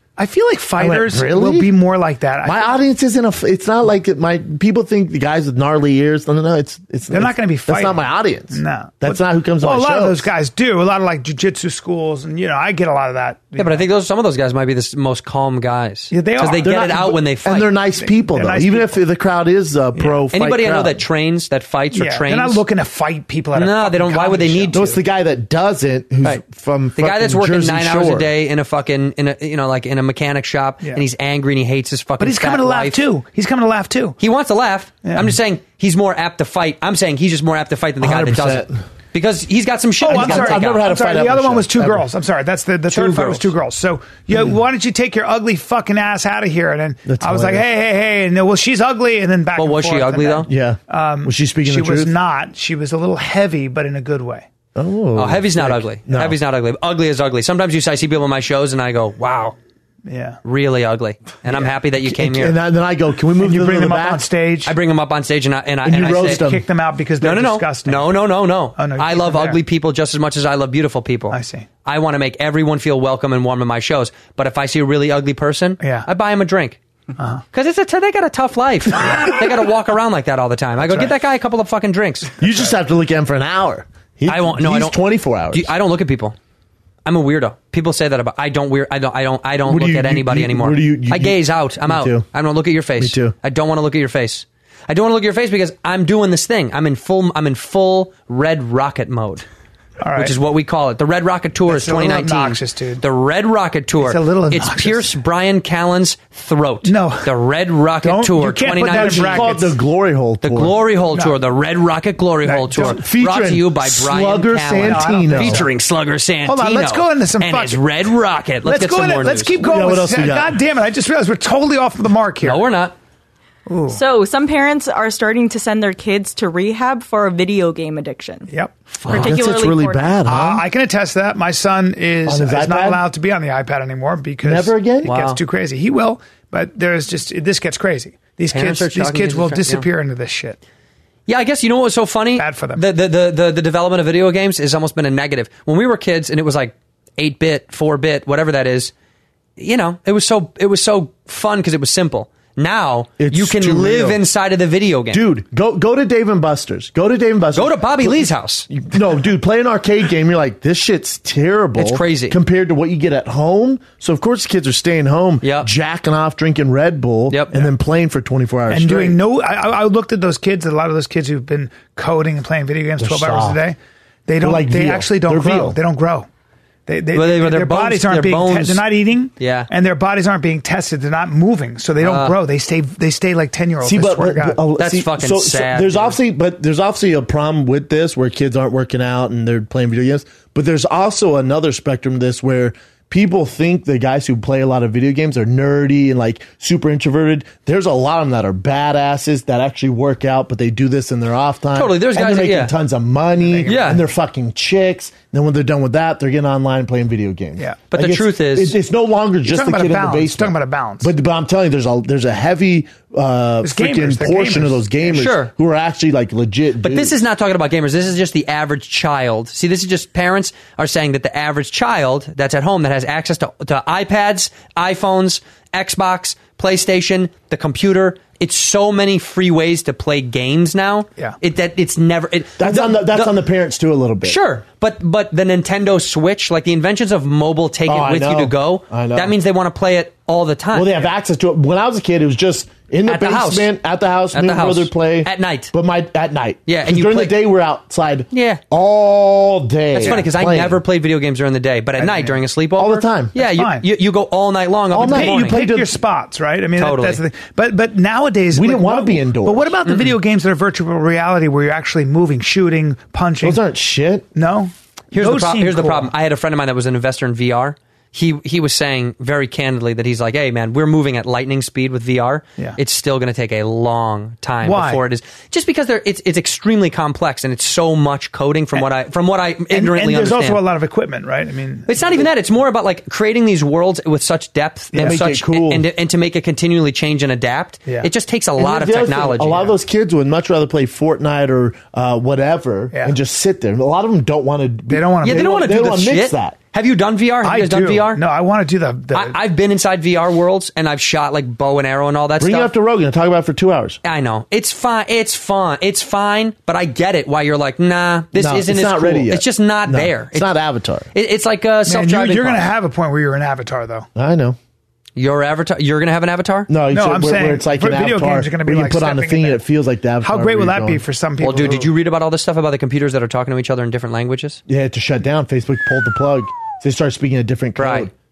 I feel like fighters really? will be more like that. I My audience isn't a. It's not like it, my people think the guys with gnarly ears. No, no, no. It's it's. They're not it's- going to be fighting. That's not my audience. No. that's not who comes. Well, on a my lot shows. of those guys do. A lot of like jujitsu schools, and you know, I get a lot of that. Yeah, but I think those some of those guys might be the s- most calm guys. Yeah, they Because are. they They're get not- it out when they fight. and they're nice people They're though. nice Even if the crowd is uh, pro, fight Anybody I know crowd. that trains, that fights or trains, they're not looking to fight people. At a No, they fucking don't- why would they comedy need show. No, it's the guy that doesn't. Who's from the guy that's fucking working Jersey nine hours Shore. a day in a fucking in a you know like in a mechanic shop Yeah. and he's angry and he hates his fucking. But he's fat coming to laugh life. too. He's coming to laugh too. He wants to laugh. Yeah. I'm just saying he's more apt to fight. I'm saying he's just more apt to fight than the guy that 100%. doesn't because he's got some shit. Oh, he's I'm gotta sorry. take I've never out. had a fight. The on other the one was show, two ever. girls. I'm sorry. That's the the Two third fight was girls. two girls. So yeah, why don't you take your ugly fucking ass out of here? And then Mm. That's I was like, hey, hilarious. hey, hey. And then, well, she's ugly. And then back. Well, and was she forth, and ugly, then- though? Yeah. Um, was she speaking She the truth? was not. She was a little heavy, but in a good way. Oh, Oh, heavy's not ugly. Heavy's not ugly. Ugly is ugly. Sometimes you I see people in my shows and I go, wow, Yeah. really ugly. And I'm happy that you came here. And I- then I go, can we move You them to bring the them up back? on stage. I bring them up on stage and I and I And you I roast say, them. kick them out because No, they're no, no, disgusting. no, no, no, no. Oh, no, you I keep love them there. ugly people just as much as I love beautiful people. I see. I want to make everyone feel welcome and warm in my shows. But if I see a really ugly person, Yeah. Uh-huh. I buy him a drink. Because it's a t- they got a tough life. they got to walk around like that all the time. I go get that guy a couple of fucking drinks. You just have to look at him for an hour. He, I won't. No, he's I don't. 24 hours. Do you- I don't look at people. I'm a weirdo. People say that about. I don't weird. I don't. I don't. I don't What do look you- at you- anybody you- anymore. what do you- you- I you- gaze out. I'm Me out. too. I don't look at your face. Me too. I don't want to look at your face. I don't want to look at your face because I'm doing this thing. I'm in full. I'm in full red rocket mode. All right. Which is what we call it. The Red Rocket Tour That's is a little 2019. obnoxious, dude. The Red Rocket Tour. It's a little It's obnoxious. Pierce Brian Callen's throat. No. The Red Rocket Don't- Tour you can't put 2019. that in It's called brackets. the glory hole. The tour. Glory Hole No. Tour, the Red Rocket Glory Hole Tour, Featuring brought to you by Brian Slugger Callen. Santino. featuring Slugger Santino. Hold on, let's go into some and his fucking- Red Rocket. Let's, Let's, get go some in. more it. Let's news. keep going. Yeah, what with- else we got? God damn it! I just realized we're totally off the mark here. No, we're not. So, some parents are starting to send their kids to rehab for a video game addiction. Yep. I guess it's Particularly really for- bad, huh? Uh, I can attest to that. My son is, On his is not iPad? allowed to be on the iPad anymore because Never again? It Wow. gets too crazy. He will, but there's just this gets crazy. These Parents kids, are these talking kids to will the- yeah. disappear into this shit. Yeah, I guess you know what was so funny? Bad for them. The, the, the, the, the development of video games has almost been a negative. When we were kids and it was like 8 bit, 4 bit, whatever that is, you know, it was so it was so fun because it was simple. Now It's you can too live real. inside of the video game. Dude, go go to Dave and Buster's. Go to Dave and Buster's. Go to Bobby Pl- Lee's house. You- No, dude, play an arcade game. You're like, this shit's terrible. It's crazy. compared to what you get at home. So of course, kids are staying home, Yep. jacking off, drinking Red Bull, Yep. and then playing for 24 hours And straight. doing no, I, I- I looked at those kids. A lot of those kids who've been coding and playing video games They're twelve hours a soft. day. They don't. like they veal. actually don't They're grow. veal. They don't grow. They, they, Well, they- they- their their, bones- bodies their aren't being. te- bones- they're not eating. Yeah. and their bodies aren't being tested. They're not moving, so they don't Uh. grow. They stay. They stay like ten year olds. See, but, but- oh, That's see, fucking so, sad, So there's dude. obviously, but there's obviously a problem with this where kids aren't working out and they're playing video games. But there's also another spectrum of this where people think the guys who play a lot of video games are nerdy and like super introverted. There's a lot of them that are badasses that actually work out, but they do this in their off time. Totally, there's and guys that- they're making yeah. tons of money. Yeah. and they're fucking chicks. And then when they're done with that, they're getting online and playing video games. Yeah. But the it's- truth is- it's, it's no longer just the kid talking about a in the balance. basement. You're talking about a balance. But but I'm telling you, there's a there's a heavy uh, There's freaking gamers, they're portion of gamers. those gamers Sure. who are actually like legit. But this is not talking about gamers. This is just the average child. See, this is just parents are saying that the average child that's at home that has access to, to iPads, iPhones, Xbox, PlayStation, the computer. It's so many free ways to play games now. Yeah. it, that it's never. It, that's on the that's on the parents too a little bit. Sure, but but the Nintendo Switch, like the inventions of mobile, take Oh, it I with you know. to go. I know. That means they want to play it all the time. Well, they have access to it. When I was a kid, it was just in the At the house. basement at the house. At me the and my brother house. play At night. But my at night, Yeah, and 'Cause you during play- the day we're outside. Yeah. all day. That's funny because I playing. never played video games during the day, but at night during a sleepover, All the time. Yeah, That's you, fine. you you go all night long. Up All until night. You morning. you play pick to- your spots, right? I mean, that- Totally. that's the thing. But but nowadays We didn't wanna what- be indoors. But what about the video games that are virtual reality where you're actually moving, shooting, punching? Those aren't shit. no. Here's, the, Those pro- seem here's the cool. problem. I had a friend of mine that was an investor in VR, he he was saying very candidly that he's like, hey man, we're moving at lightning speed with VR. Yeah. It's still going to take a long time Why? before it is just because there it's it's extremely complex and it's so much coding from what I from what I And, ignorantly and there's understand. also a lot of equipment, right? I mean, It's not even that. It's more about like creating these worlds with such depth Yeah. and Make it such cool. and, and to make it continually change and adapt. Yeah. It just takes a And lot the of other thing, technology. a lot of those kids would much rather play Fortnite or uh, whatever and just sit there. A lot of them don't want to. They don't yeah, they, don't want to do this mix shit. that. Have you done VR? Have I you guys done do. VR? No, I want to do the. I, have been inside VR worlds and I've shot like bow and arrow and all that Bring it stuff. up to Rogan and talk about it for two hours. I know it's fine. It's fun. It's fine. But I get it. Why you're like, nah, this No, isn't it's as not cool. ready yet. It's just not No, there. It's not Avatar. It, it's like a man, you, self-driving. you're going to car. have a point where you're an avatar, though. I know. your avatar. You're gonna have an avatar. you No, said I'm where, saying where it's like an video avatar, games are gonna be where you like put on a stepping thing in and there. it feels like the avatar. great where will you're that be going. for some people Well, dude, who- did you read about all this stuff about the computers that are talking to each other in different languages? Yeah, to shut down, Facebook pulled the plug. They start speaking a different code. Right.